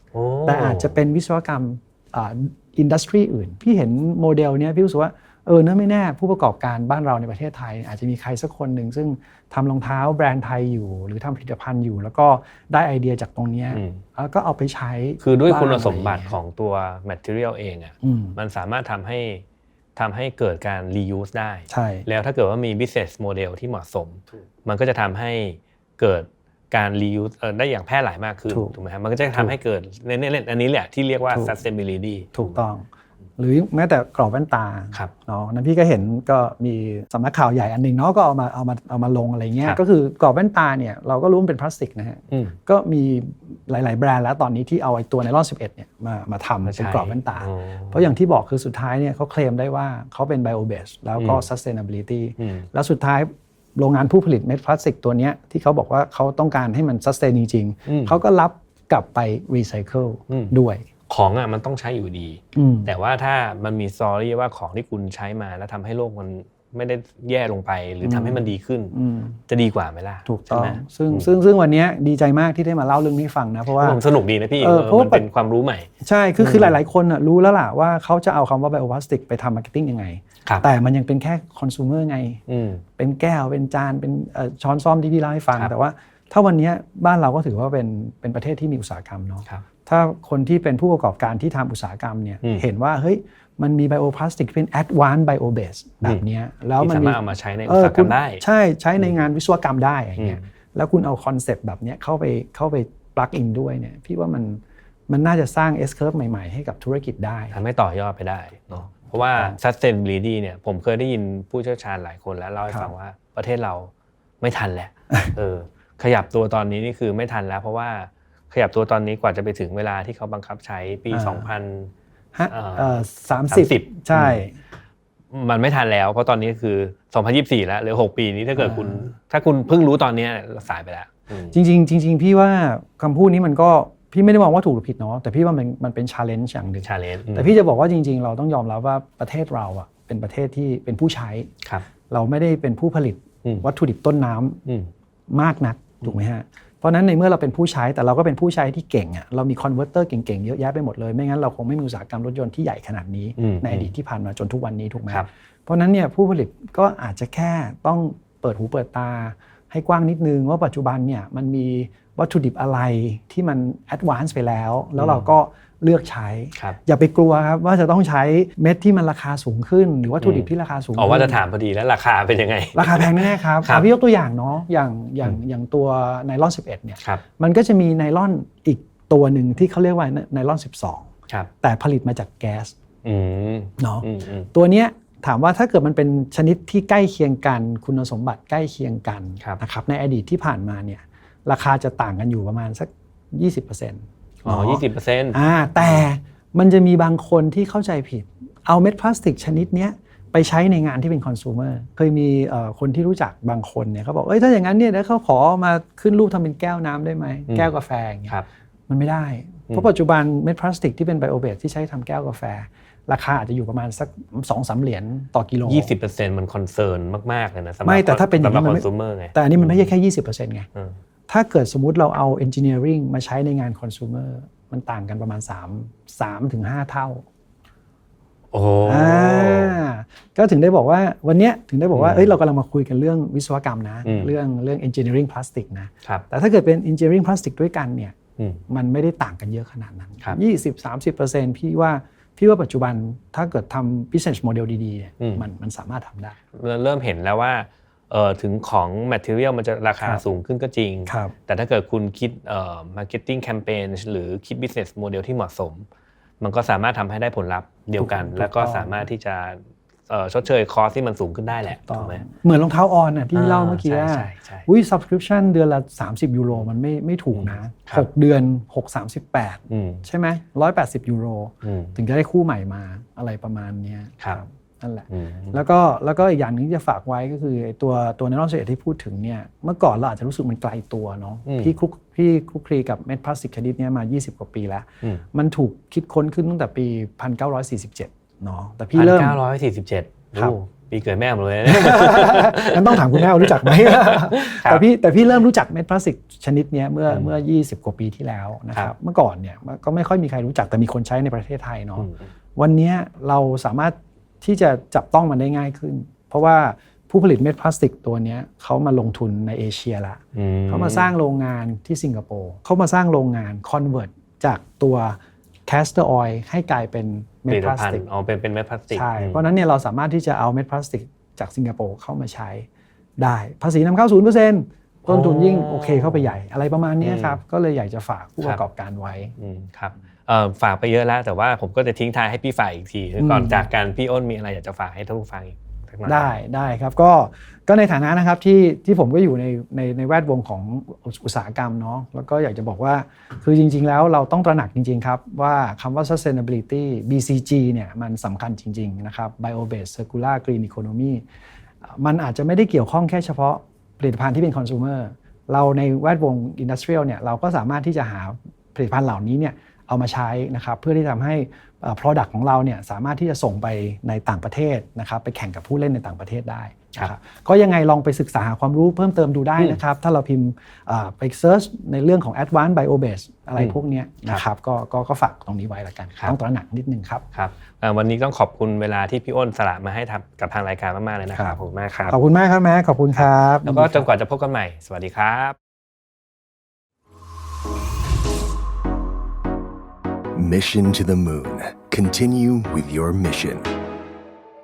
โอ้แต่อาจจะเป็นวิศวกรรมอินดัสทรีอื่น พี่เห็นโมเดลเนี้ยพี่รู้สึกว่าเออเน่าไม่แน่ผู้ประกอบการบ้านเราในประเทศไทย อาจจะมีใครสักคนหนึ่งซึ่งทำรองเท้าแบรนด์ไทยอยู่ หรือทำผลิตภัณฑ์อยู่ แล้วก็ได้ไอเดียจากตรงเนี้ยอืมแล้วก็เอาไปใช้ คือด้วยคุณบ้างสมบัติะไรขย่าองตัว material เองอะอืมมันสามารถทำให้ ทำให้เกิดการ reuse ได้ ใช่ แล้วถ้าเกิดว่ามี business model ที่เหมาะสม มันก็จะทำให้เกิดการ reuse เอ่อได้อย่างแพร่หลายมากขึ้นถูก ถูกไหมครับมันก็จะทำให้เกิดในในอันนี้แหละที่เรียกว่าถูก sustainability ถูกต้อง หรือแม้แต่กรอบแว่นตาครับเนาะนั้นพี่ก็เห็นก็มีสำนักข่าวใหญ่อันหนึ่งเนาะก็เอามาเอามาเอามาลงอะไรเงี้ยครับก็คือกรอบแว่นตาเนี่ยเราก็รู้มันเป็นพลาสติกนะฮะอืมก็มีหลาย ๆ แบรนด์แล้วตอนนี้ที่เอาไอ้ตัวไนลอน11เนี่ยมามาทำมาใช้เป็นกรอบแว่นตาอ๋อเพราะอย่างที่บอกคือสุดท้ายเนี่ยเขาเคลมได้ว่าเขาเป็น bio base แล้วก็อืม sustainability อืมแล้วสุดท้ายโรงงานผู้ผลิตเม็ดพลาสติกตัวเนี้ยที่เขาบอกว่าเขาต้องการให้มัน sustain จริงอืมๆเขาก็รับกลับไป recycle อืมด้วย ของอะมันต้องใช้อยู่ดีอืมแต่ว่าถ้ามันมีสตอรี่ว่าของที่คุณใช้มาแล้วทำให้โลกมันไม่ได้แย่ลงไป หรือทำให้มันดีขึ้นอืมจะดีกว่าไหมล่ะถูกต้องใช่ไหมซึ่งซึ่งซึ่งวันเนี้ยดีใจมากที่ได้มาเล่าเรื่องนี้ให้ฟังนะเพราะว่าผมสนุกดีนะพี่เออเออเพราะว่ามันเป็นความรู้ใหม่ ใช่คือคือหลาย ๆ คนน่ะรู้แล้วล่ะว่าเขาจะเอาคำว่าไบโอพลาสติกไปทำมาร์เก็ตติ้งยังไงครับแต่มันยังเป็นแค่คอน sumer ไงอืมเป็นแก้วเป็นจานเป็นเอ่อช้อนซ่อมที่พี่เล่าให้ฟังครับแต่ว่าถ้าวันเนี้ยบ้านเราก็ถือว่าเป็นเป็นประเทศที่มีอุตสาหกรรมเนาะครับ ถ้าคนที่เป็นผู้ประกอบการที่ทำอุตสาหกรรมเนี่ยอืมเห็นว่าเฮ้ยมันมีไบโอพลาสติกเป็น advanced bio base แบบเนี้ยแล้วที่มันสามีมารถเอามาใช้ในอุตสาหกรรมได้ ใช่ใช้ในงานวิศวกรรมได้อย่างเงี้ยอืมแล้วคุณเอาคอนเซปต์แบบเนี้ยเข้าไปเข้าไป plug in ด้วยเนี่ยพี่ว่ามันมันน่าจะสร้าง S curve ใหม่ๆ ให้กับธุรกิจได้ทำให้ต่อยอดไปได้เนาะเพราะว่า sustainability เนี่ยผมเคยได้ยินผู้เชี่ยวชาญหลายคนแล้วเล่าให้ครับฟังว่าประเทศเราไม่ทันแหละเออขยับตัวตอนนี้นี่คือไม่ทันแล้ว เพราะว่า ขยับตัวตอนนี้กว่าจะไปถึงเวลาที่เขาบังคับใช้ปี 2000ฮะเอ่อเอ่อสามสิบ30ใช่ มันไม่ทันแล้ว เพราะตอนนี้คือ 2024 แล้วเหลือ 6 ปีนี้ถ้าเกิดคุณอ่าถ้าคุณเพิ่งรู้ตอนเนี้ยสายไปแล้วอืมจริง ๆ จริง ๆ พี่ว่าคำพูดนี้มันก็พี่ไม่ได้มองว่าถูกหรือผิดเนาะแต่พี่ว่ามันมันเป็น challenge อย่างหนึ่งชาเลนจ์แต่พี่จะบอกว่าจริง ๆ เราต้องยอมรับว่าประเทศเราอะเป็นประเทศที่เป็นผู้ใช้ครับ เราไม่ได้เป็นผู้ผลิตอืมวัตถุดิบต้นน้ำอืมมากนักถูกไหมฮะ เพราะฉะนั้นในเมื่อเราเป็นผู้ใช้แต่เราก็เป็นผู้ใช้ที่เก่งอะเรามีคอนเวอร์เตอร์เก่งๆเยอะแยะไปหมดเลยไม่งั้นเราคงไม่มีอุตสาหกรรมรถยนต์ที่ใหญ่ขนาดนี้อืมในอดีตที่ผ่านมาจนทุกวันนี้ถูกไหมครับเพราะฉะนั้นเนี่ยผู้ผลิตก็อาจจะแค่ต้องเปิดหูเปิดตา ให้กว้างนิดนึงว่าปัจจุบันเนี่ยมันมีวัตถุดิบอะไรที่มันแอดวานซ์ไปแล้ว แล้วเราก็ เลือกใช้ครับอย่าไปกลัวครับว่าจะต้องใช้เม็ดที่มันราคาสูงขึ้น หรือวัตถุดิบที่ราคาสูงอ๋อว่าขึ้นจะถามพอดีแล้วราคาเป็นยังไง ราคาแพงแน่ๆครับครับอะพี่ยกตัวอย่างเนาะอย่างอย่างอย่างตัวไนลอน 11เนี่ยครับมันก็จะมีไนลอนอีกตัวหนึ่งที่เขาเรียกว่าไนลอนครับ12 แต่ผลิตมาจากแก๊สอืมเนาะอืมอืมตัวเนี้ยถามว่าถ้าเกิดมันเป็นชนิดที่ใกล้เคียงกัน คุณสมบัติใกล้เคียงกันครับนะครับในอดีตที่ผ่านมาเนี่ยราคาจะต่างกันอยู่ประมาณสัก 20% อ๋อยี่สิบเปอร์เซ็นต์อ่าแต่มันจะมีบางคนที่เข้าใจผิด เอาเม็ดพลาสติกชนิดเนี้ยไปใช้ในงานที่เป็นคอน sumer เคยมีเอ่อคนที่รู้จักบางคนเนี่ยเขาบอกเอ้ยถ้าอย่างนั้นเนี่ยเดี๋ยวเขาขอมาขึ้นรูปทำเป็นแก้วน้ำได้ไหมอืมแก้วกาแฟอย่างเงี้ยครับมันไม่ได้ เพราะปัจจุบันเม็ดพลาสติกที่เป็นไบโอเบสที่ใช้ทำแก้วกาแฟ ราคาอาจจะอยู่ประมาณสัก2อสเหรียญต่อกิโลยี่สิบเปอร์เซ็นต์มันคอนเซิร์นมาก ๆ เลยนะสำหรับไม่แต่ถ้าเป็นอย่างนี้สำหรับมันคไม่อน sumer ไงแต่อันนี้มันไม่ใช่แค่20%ไงอืม ถ้าเกิดสมมุติเราเอา engineering มาใช้ในงานคอน sumer มันต่างกันประมาณ 3 3ถึง5เท่าโอ้อ่าก็ถึงได้บอกว่าวันเนี้ยถึงได้บอกว่าอืมเอ้ยเรากำลังมาคุยกันเรื่องวิศวกรรมนะอืมเรื่องเรื่อง engineering plastic นะครับแต่ถ้าเกิดเป็น engineering plastic ด้วยกันเนี่ยอืมมันไม่ได้ต่างกันเยอะขนาดนั้นครับ20 30พี่ว่าพี่ว่าปัจจุบันถ้าเกิดทำ business model ดีๆเนี่ยอืมมันมันสามารถทำได้ เริ่มเห็นแล้วว่าเอ่อ ถึงของ material มันจะราคาครับสูงขึ้นก็จริงครับแต่ถ้าเกิดคุณคิดเอ่อ marketing campaign หรือคิด business model ที่เหมาะสม มันก็สามารถทำให้ได้ผลลัพธ์เดียวกันถูกต้องแล้วก็สามารถที่จะเอ่อชดเชยคอสที่มันสูงขึ้นได้แหละต่อถูกไหมเหมือนรองเท้าออนน่ะที่เล่าเมื่อกี้ใช่ว่าใช่ใช่อุ้ย subscription เดือนละ 30 ยูโรมันไม่ไม่ถูกนะครับ6เดือน 6 38อืมใช่ไหม180 ยูโรอืมถึงจะได้คู่ใหม่มาอะไรประมาณเนี้ยครับ นั่นแหละอืมแล้วก็แล้วก็อีกอย่างหนึงที่จะฝากไว้ก็คือไอ้ตัวตัวไนลอนเศษที่พูดถึงเนี่ยเมื่อก่อนเราอาจจะรู้สึกมันไกลตัวเนาะอืมพี่คลุกพี่คลุกคลีกับเม็ดพลาสติกชนิดเนี้ยมา 20 กว่าปีแล้วอืมมันถูกคิดค้นขึ้นตั้งแต่ปี 1947เนาะแต่พี่พันเริ่มเก้าร้อยสี่สิบเจ็ดครับปีเกิดแม่ผมเลยงั้นต้องถามคุณแม่ว่ารู้จักไหมแต่พี่แต่พี่เริ่มรู้จักเม็ดพลาสติกชนิดเนี้ยเมื่อเมื่อ 20 กว่าปีที่แล้วนะคครัรับบเมื่อก่อนเนี่ยก็ไม่ค่อยมีใครรู้จักแต่มีคนใช้ในประเทศไทยเนาะอืมวันเนี้ยเราสามารถ ที่จะจับต้องมันได้ง่ายขึ้น เพราะว่าผู้ผลิตเม็ดพลาสติกตัวเนี้ยเขามาลงทุนในเอเชียละอืเขามาสร้างโรงงานที่สิงคโปร์เขามาสร้างโรงงานคอนเวิร์ตจากตัวแคสเตอร์ออยให้กลายเป็นผเม็ดลิพตลาสภัณติกฑ์เอาเป็นเป็นเม็ดพลาสติกใช่อืมเพราะฉะนั้นเนี่ยเราสามารถที่จะเอาเม็ดพลาสติกจากสิงคโปร์เข้ามาใช้ได้ ภาษีนำเข้าศูนย์เปอร์เซ็นต์ ต้นทุนยิ่งโอเคเข้าไปใหญ่อะไรประมาณเนี้ยครับก็เลยอยากจะฝากผู้ประกอบการไว้อืมครับเอ่อฝากไปเยอะแล้วแต่ว่าผมก็จะทิ้งท้ายให้พี่ฝากอีกทีคือก่อนอืมจากกันพี่อ้นมีอะไรอยากจะฝากให้ท่านผู้ฟังอีกสักหน่อยได้ได้ครับก็ก็ในฐานะนะครับที่ที่ผมก็อยู่ในในในแวดวงของอุตสาหกรรมเนาะแล้วก็อยากจะบอกว่าคือจริง ๆ แล้วเราต้องตระหนักจริง ๆ ครับว่าคำว่า sustainability BCG เนี่ยมันสำคัญจริง ๆ นะครับ bio based circular green economy มันอาจจะไม่ได้เกี่ยวข้องแค่เฉพาะ ผลิตภัณฑ์ที่เป็นคอน sumer เราในแวดวงอินดัสเทรียลเนี่ยเราก็สามารถที่จะหาผลิตภัณฑ์เหล่านี้เนี่ยเอามาใช้นะครับเพื่อที่ทำให้ product ของเราเนี่ยสามารถที่จะส่งไปในต่างประเทศนะครับไปแข่งกับผู้เล่นในต่างประเทศได้นะครับก็ยังไงลองไปศึกษาหาความรู้เพิ่มเติมดูได้นะครับ ถ้าเราพิมพ์อ่าไปเซิร์ชในเรื่องของ advanced biobase อะไรพวกเนี้ยนะครับก็ก็ก็ฝากตรงนี้ไว้ละกันครับต้องตระหนักนิดนึงครับครับเอ่อวันนี้ต้องขอบคุณเวลาที่พี่อ้นสละมาให้ทำกับทางรายการมากๆเลยนะคครัรับบขอบคุณมากครับขอบคุณมากครับแม่ขอบคุณครับ แล้วก็จนกว่าจะพบกันใหม่ สวัสดีครับ Mission to the moon. Continue with your mission.